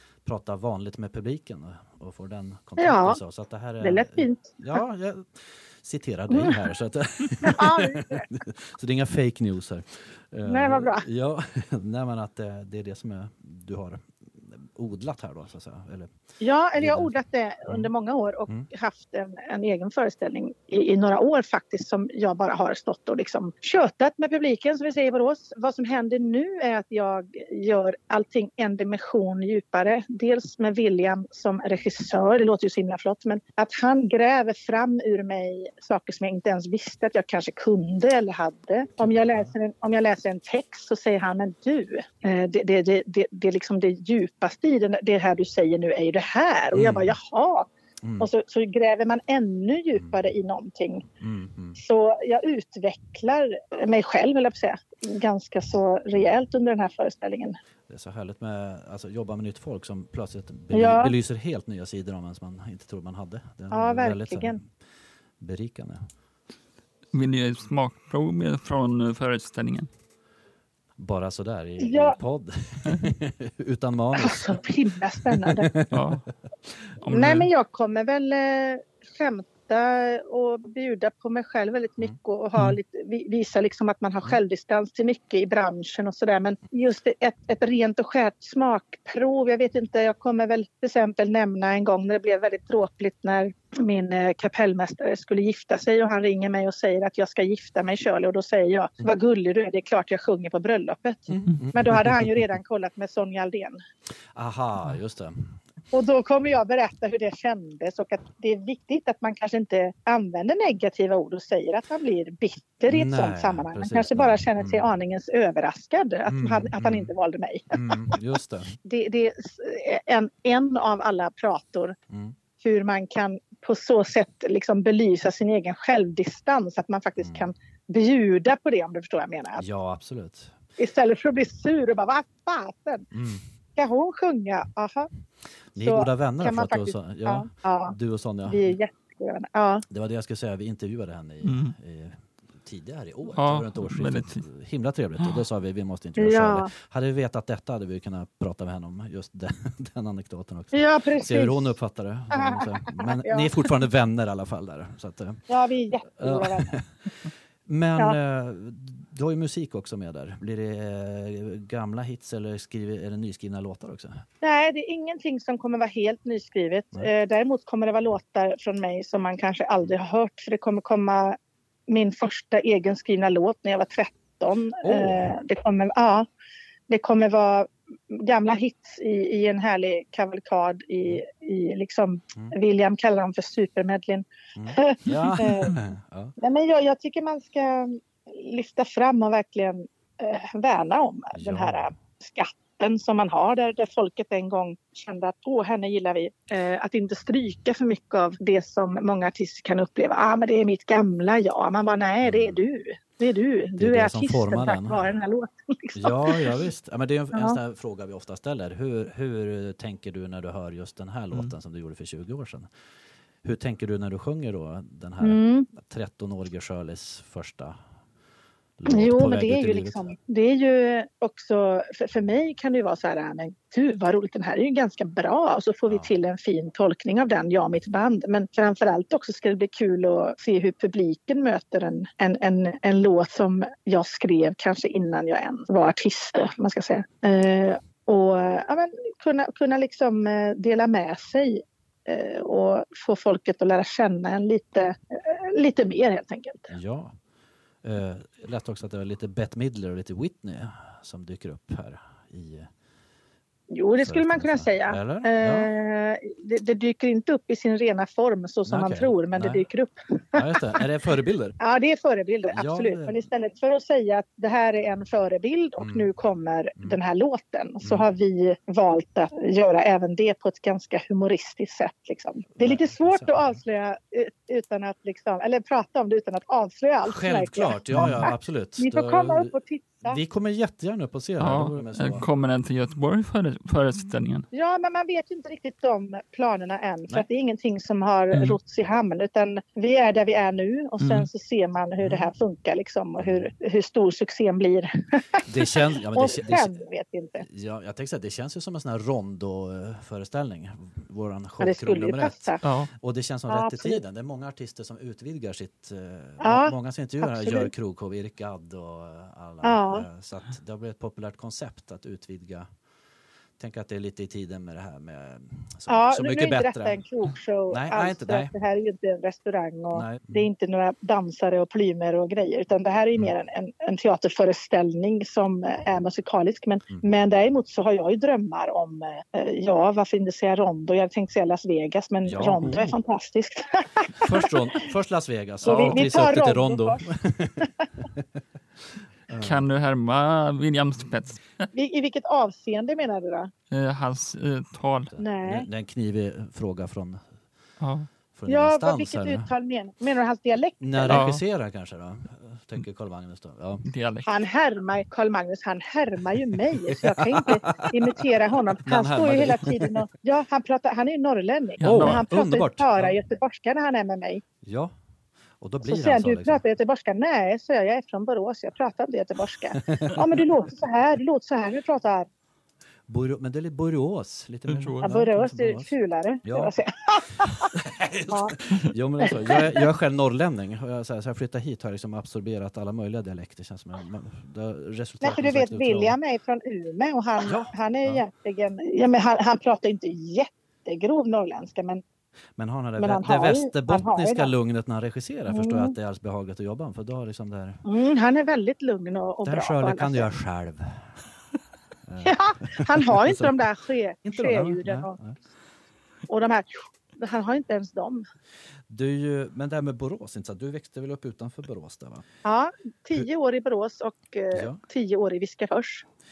prata vanligt med publiken och få den kontakten. Ja, så. Så att det, här är, det lät fint. Ja, jag citerar dig här. Så, att, så det är inga fake news här. Nej, vad bra. Ja, nej, men att det, det är det som är, du har odlat här då så att säga? Eller, ja, eller jag har odlat det mm. under många år och mm. haft en, en, egen föreställning i, i, några år faktiskt som jag bara har stått och liksom tjötat med publiken som vi säger i Borås. Vad som händer nu är att jag gör allting en dimension djupare. Dels med William som regissör, det låter ju så himla flott, men att han gräver fram ur mig saker som jag inte ens visste att jag kanske kunde eller hade. Om jag läser en, om jag läser en text så säger han, men du, eh, det, det, det, det, det är liksom det djupaste i det här du säger nu är ju det här. Och jag bara mm. jaha. Mm. Och så, så, gräver man ännu djupare i någonting. Mm, mm. Så jag utvecklar mig själv, eller säga, ganska så rejält under den här föreställningen. Det är så härligt med alltså, jobba med nytt folk som plötsligt bely ja. belyser helt nya sidor om en som man inte trodde man hade. Det är ja, verkligen. Väldigt, berikande. Vill ni ge smakprov från föreställningen? bara sådär i ja. en podd utan manus. Alltså, himla spännande. ja. Nej, men jag kommer väl eh, 15 skratta och bjuda på mig själv väldigt mm. mycket och ha mm. lite, visa liksom att man har mm. självdistans till mycket i branschen och sådär. Men just ett, ett rent och skärt smakprov. Jag vet inte, jag kommer väl till exempel nämna en gång när det blev väldigt dråpligt när min eh, kapellmästare skulle gifta sig och han ringer mig och säger att jag ska gifta mig Shirley och då säger jag vad gullig du är, det är klart jag sjunger på bröllopet. Men då hade han ju redan kollat med Sonja Aldén. Aha, just det. Och då kommer jag berätta hur det kändes och att det är viktigt att man kanske inte använder negativa ord och säger att man blir bitter i ett Nej, sådant sammanhang. Precis. Man kanske bara känner sig mm. aningens överraskad att, mm, han, att han mm. inte valde mig. Mm, just det. det, det är en, en av alla prator mm. hur man kan på så sätt liksom belysa sin egen självdistans, att man faktiskt mm. kan bjuda på det om du förstår vad jag menar. Ja, absolut. Istället för att bli sur och bara vad fasen. Mm ska hon sjunga? Aha. Ni är goda vänner för att faktiskt, du, och, ja, ja, du och Sonja? Vi är jättegoda vänner. Ja. Det var det jag skulle säga, vi intervjuade henne i, mm. i tidigare i år. Ja, runt årsskiftet. Himla trevligt. Och då sa vi vi måste intervjua ja. Hade vi vetat detta hade vi kunnat prata med henne om just den, den anekdoten också. Ja, precis. Se hur hon uppfattar det. Men ja. ni är fortfarande vänner i alla fall där. Så att, eh, ja, vi är jättegoda vänner. Men ja. Eh, du har ju musik också med där. Blir det eh, gamla hits eller skriver, är det nyskrivna låtar också? Nej, det är ingenting som kommer vara helt nyskrivet. Nej. Däremot kommer det vara låtar från mig som man kanske aldrig har hört. För det kommer komma min första egenskrivna låt när jag var 13. Oh. Det, kommer, ja, det kommer vara gamla hits i, i en härlig kavalkad i, i liksom, mm. William kallar dem för supermedlin. Mm. Ja. ja. ja. men jag, jag, tycker man ska lyfta fram och verkligen eh, värna om ja. den här skatten toppen som man har där, där folket en gång kände att åh, henne gillar vi. Eh, att inte stryka för mycket av det som många artister kan uppleva. Ah, men det är mitt gamla jag. Man bara nej, det är du. Det är du. Du det är, är artisten tack vare den här låten. Liksom. Ja, ja, visst. Ja, men det är en, ja. en sån fråga vi ofta ställer. Hur, hur tänker du när du hör just den här mm. låten som du gjorde för 20 år sedan? Hur tänker du när du sjunger då den här mm. 13-årige Shirleys första Jo, men det är ju liksom, det är ju också, för, för mig kan det ju vara så här, men gud vad roligt, den här är ju ganska bra och så får vi till en fin tolkning av den, jag och mitt band. Men framförallt också ska det bli kul att se hur publiken möter en, en, en, en låt som jag skrev kanske innan jag ens var artist, man ska säga. Eh, och ja, men, kunna, kunna liksom eh, dela med sig eh, och få folket att lära känna en lite, eh, lite mer helt enkelt. Ja. Eh, Jag läste också att det var lite Bette Midler och lite Whitney som dyker upp här i, Jo, det skulle man kunna säga. Eh, det, det, dyker inte upp i sin rena form så som okay. man tror, men Nej. det dyker upp. Ja, det. Är det förebilder? ja, det är förebilder, absolut. Ja, det... Men istället för att säga att det här är en förebild och mm. nu kommer mm. den här låten så mm. har vi valt att göra även det på ett ganska humoristiskt sätt. Liksom. Det är lite svårt att avslöja utan att liksom, eller prata om det utan att avslöja allt. Självklart, ja, ja absolut. Ni får komma upp och titta vi kommer jättegärna upp och se ja, det. Kommer den till Göteborg före, föreställningen? Ja, men man vet inte riktigt de planerna än. För att det är ingenting som har mm. rots i hamn. Utan vi är där vi är nu och sen mm. så ser man hur det här funkar liksom, och hur, hur stor succén blir. Det känns, ja, men och det, sen det, vet vi inte. Ja, jag tänkte säga, det känns ju som en sån här rondo-föreställning. Våran det skulle ju passa. Ja. Och det känns som ja, rätt i tiden. Det är många artister som utvidgar sitt... Eh, ja, många som intervjuar gör krogshow, Erik Gadd och alla. Ja. Eh, så det har blivit ett populärt koncept att utvidga tänker att det är lite i tiden med det här med så, ja, så mycket bättre. Ja, nu är inte detta en krogshow nej, alls. Nej, inte, nej. Det här är ju inte en restaurang och nej. det är inte några dansare och plymer och grejer utan det här är mm. mer en, en, en, teaterföreställning som är musikalisk. Men, mm. men däremot så har jag ju drömmar om, eh, ja varför inte säga Rondo? Jag tänkte säga Las Vegas men ja. Rondo är fantastiskt. först, först Las Vegas, så vi, vi tar Rondo. Rondo. Kan du härma William Spets? I, vilket avseende menar du då? Eh, hans eh, tal. Nej. Det är en knivig fråga från... Ja. Från ja, instans, vilket eller? uttal menar Menar du hans dialekt? När ja. regisserar kanske då? Tänker Carl Magnus då? Ja. Dialekt. Han härmar, Carl Magnus, han härmar ju mig så jag kan inte imitera honom. Han, han står ju hela tiden och, ja, han pratar, han är ju norrlänning. Oh, han pratar ju bara göteborgska när han är med mig. Ja, och då blir så säger han, du liksom. pratar göteborgska? Nej, så jag, jag är från Borås, jag pratar inte göteborgska. ja, men du låter så här, du låter så här, du pratar. Bor, men det är lite Borås. Lite mer, ja, Borås, det är fulare. Ja. ja. jo, men alltså, jag, är, jag är själv norrlänning och jag, så, här, så jag flyttade hit har liksom absorberat alla möjliga dialekter. Känns som det Nej, för du vet, William är från Umeå och han, ja. han är ja. egentligen, ja, men han, han pratar inte jättegrov norrländska men men har han det, han det västerbottniska han lugnet när han regisserar mm. förstår jag att det är alldeles behagligt att jobba med. För då har liksom det här... Mm, han är väldigt lugn och, och det här bra. Det kan du göra själv. ja, han har inte de där sjöljuden och, och de här han har inte ens dem. Du men det här med Borås, inte så? du växte väl upp utanför Borås? Där, va? Ja, tio år i Borås och eh, ja. tio år i Viskafors.